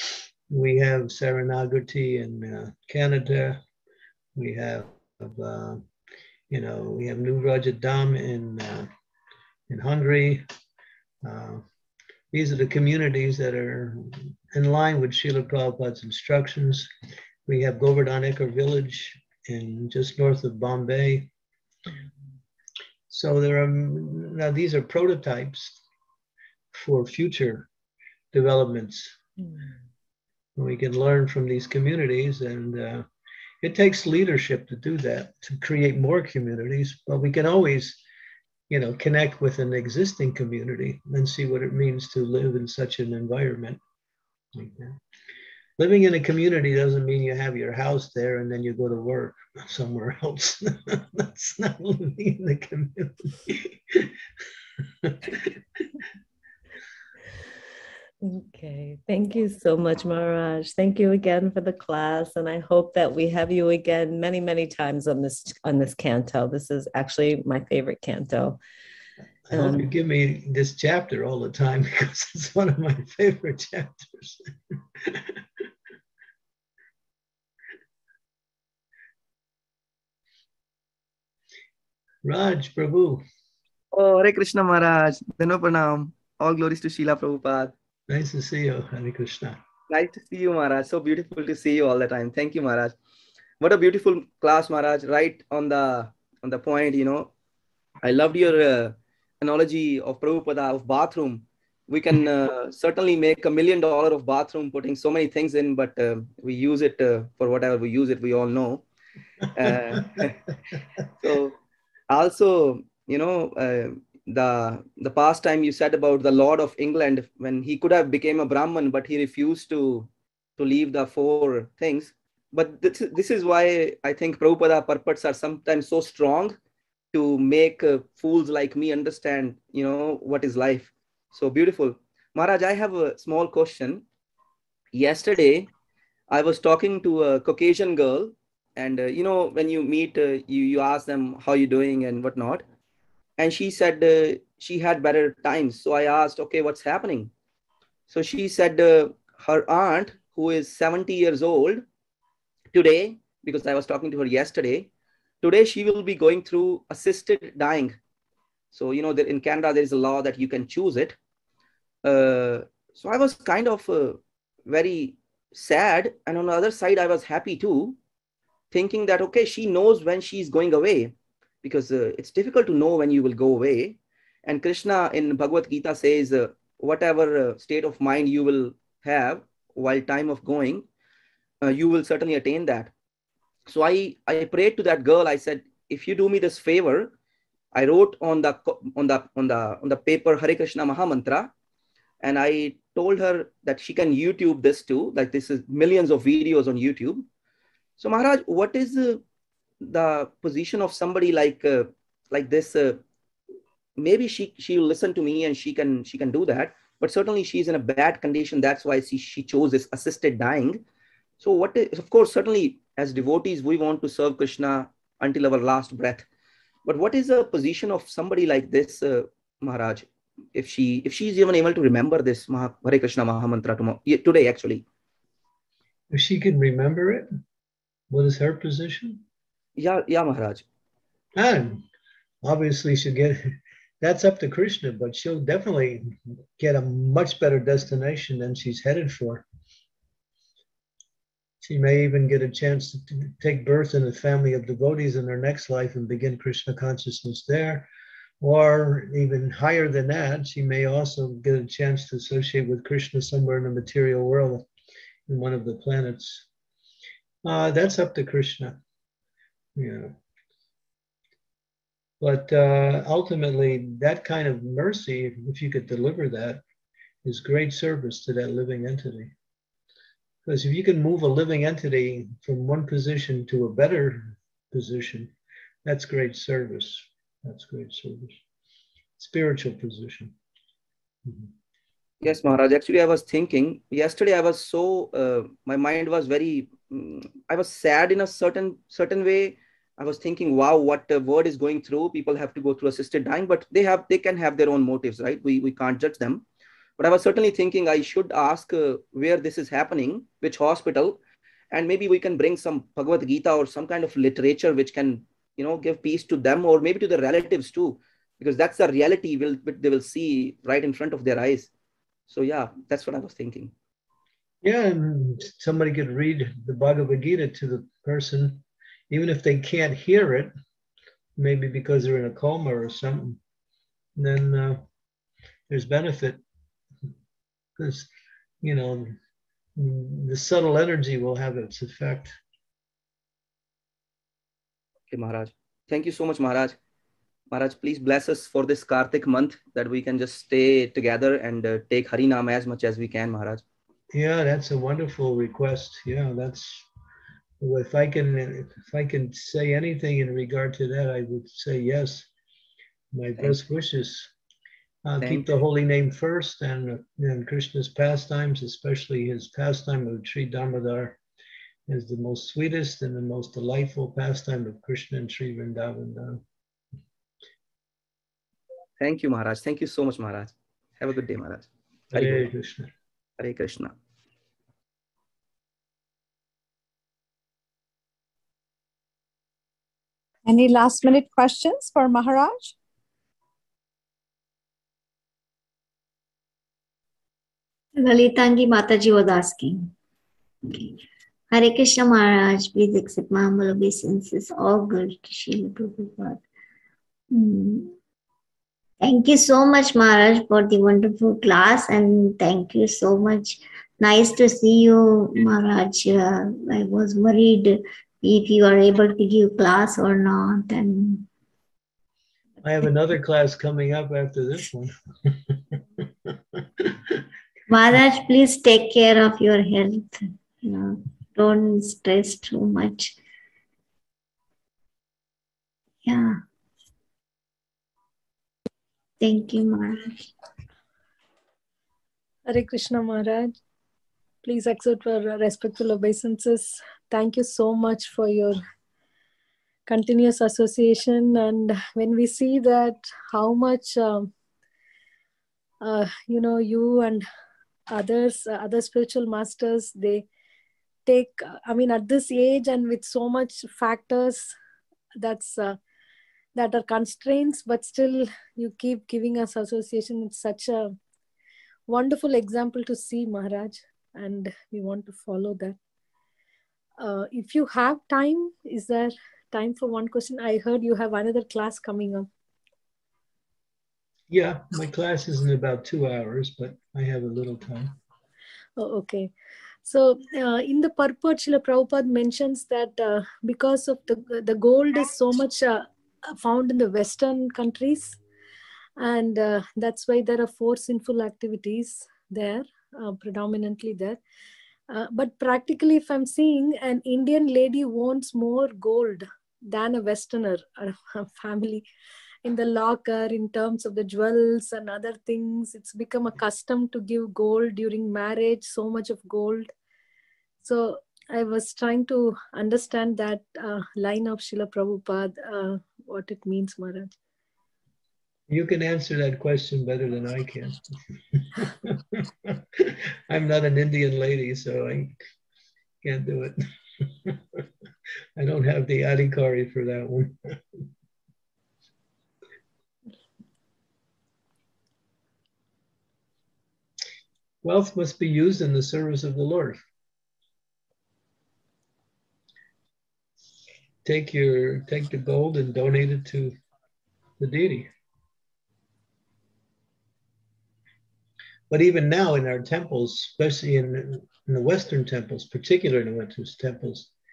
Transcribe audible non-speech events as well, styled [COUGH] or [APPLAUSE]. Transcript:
We have Saranagati in uh, Canada. We have, uh, you know, we have New Vrajadham in uh, in Hungary. Uh, these are the communities that are in line with Srila Prabhupada's instructions. We have Govardhan Eco village in just north of Bombay. So there are now these are prototypes for future developments. Mm. We can learn from these communities, and uh, it takes leadership to do that to create more communities. But we can always you know, connect with an existing community and see what it means to live in such an environment. Living in a community doesn't mean you have your house there and then you go to work [LAUGHS] somewhere else. [LAUGHS] That's not living in the community. [LAUGHS] Okay, thank you so much, Maharaj. Thank you again for the class, and I hope that we have you again many, many times on this on this canto. This is actually my favorite canto. I hope um, you give me this chapter all the time [LAUGHS] because it's one of my favorite chapters. Raj Prabhu. Oh, Hare Krishna Maharaj. Dandavat Pranam. All glories to Srila Prabhupada. Nice to see you, Hare Krishna. Nice to see you, Maharaj. So beautiful to see you all the time. Thank you, Maharaj. What a beautiful class, Maharaj. Right on the on the point, you know. I loved your uh, analogy of Prabhupada of bathroom. We can uh, certainly make a million dollar of bathroom putting so many things in, but uh, we use it uh, for whatever we use it. We all know. Uh, [LAUGHS] so also, you know uh, the the past time you said about the lord of england when he could have became a brahman but he refused to to leave the four things. But this, this is why i think prabhupada purports are sometimes so strong to make uh, fools like me understand you know what is life. So beautiful. Maharaj i have a small question. Yesterday i was talking to a caucasian girl and uh, you know when you meet uh, you you ask them how you doing and whatnot and she said uh, she had better times so i asked okay what's happening so she said uh, her aunt who is 70 years old today because i was talking to her yesterday today she will be going through assisted dying. So, you know, that in Canada, there is a law that you can choose it. Uh, so I was kind of uh, very sad. And on the other side, I was happy too, thinking that, okay, she knows when she's going away because uh, it's difficult to know when you will go away. And Krishna in Bhagavad Gita says, uh, whatever uh, state of mind you will have while time of going, uh, you will certainly attain that. So I, I prayed to that girl. I said, if you do me this favor, I wrote on the on the on the on the paper Hare Krishna Mahamantra, and I told her that she can YouTube this too. Like this is millions of videos on YouTube. So Maharaj, what is uh, the position of somebody like uh, like this? Uh, maybe she she will listen to me and she can she can do that. But certainly she's in a bad condition. That's why she she chose this assisted dying. So what is, of course certainly as devotees we want to serve Krishna until our last breath. But what is the position of somebody like this, uh, Maharaj? if she if she's even able to remember this Maha, Hare Krishna Mahamantra tomorrow, today actually. If she can remember it, what is her position? Yeah, yeah, Maharaj. And obviously she'll get [LAUGHS] that's up to Krishna, but she'll definitely get a much better destination than she's headed for. She may even get a chance to take birth in a family of devotees in her next life and begin Krishna consciousness there or even higher than that, she may also get a chance to associate with Krishna somewhere in the material world in one of the planets. Uh, that's up to Krishna. Yeah. But uh, ultimately, that kind of mercy, if you could deliver that, is great service to that living entity. Because if you can move a living entity from one position to a better position, that's great service. That's great service. Spiritual position. Mm-hmm. Yes, Maharaj. Actually, I was thinking yesterday. I was so uh, my mind was very. Um, I was sad in a certain certain way. I was thinking, wow, what the word is going through. People have to go through assisted dying, but they have they can have their own motives, right? We we can't judge them. But I was certainly thinking I should ask uh, where this is happening, which hospital, and maybe we can bring some Bhagavad Gita or some kind of literature which can you know give peace to them or maybe to the relatives too because that's the reality will they will see right in front of their eyes so yeah that's what i was thinking yeah and somebody could read the bhagavad gita to the person even if they can't hear it maybe because they're in a coma or something then uh, there's benefit because you know the subtle energy will have its effect Okay, Maharaj. Thank you so much, Maharaj. Maharaj, please bless us for this Kartik month that we can just stay together and uh, take Harinam as much as we can, Maharaj. Yeah, that's a wonderful request. Yeah, that's if I can if I can say anything in regard to that, I would say yes. My Thank best wishes. Uh, keep the holy name first and, and Krishna's pastimes, especially his pastime of Sri Damodar is the most sweetest and the most delightful pastime of Krishna and Sri Vrindavan. Thank you, Maharaj. Thank you so much, Maharaj. Have a good day, Maharaj. Hare, Hare Krishna. Hare Krishna. Any last minute questions for Maharaj? Lalitangi Mataji was asking. Okay. Hare Krishna Maharaj, please accept my humble obeisances. All good to Srila Prabhupada. Hmm. Thank you so much, Maharaj, for the wonderful class, and thank you so much. Nice to see you, Maharaj. Uh, I was worried if you are able to give class or not. And I have another class coming up after this one. [LAUGHS] Maharaj, please take care of your health. You know don't stress too much. Yeah. Thank you, Maharaj. Hare Krishna Maharaj. Please accept our respectful obeisances. Thank you so much for your continuous association. And when we see that how much, um, uh, you know, you and others, uh, other spiritual masters, they take i mean at this age and with so much factors that's uh, that are constraints but still you keep giving us association. It's such a wonderful example to see maharaj. And we want to follow that uh, if you have time is there time for one question? I heard you have another class coming up. Yeah my class is in about two hours but i have a little time. Oh, okay. So uh, in the purport, Srila Prabhupada mentions that uh, because of the the gold is so much uh, found in the Western countries, and uh, that's why there are four sinful activities there, uh, predominantly there. Uh, but practically, if I'm seeing an Indian lady wants more gold than a Westerner or a family in the locker in terms of the jewels and other things. It's become a custom to give gold during marriage, so much of gold. So I was trying to understand that uh, line of Srila Prabhupada, uh, what it means, Maharaj. You can answer that question better than I can. [LAUGHS] I'm not an Indian lady, so I can't do it. [LAUGHS] I don't have the adhikari for that one. [LAUGHS] Wealth must be used in the service of the Lord. Take your take the gold and donate it to the deity. But even now in our temples, especially in, in the Western temples, particularly in the Western temples,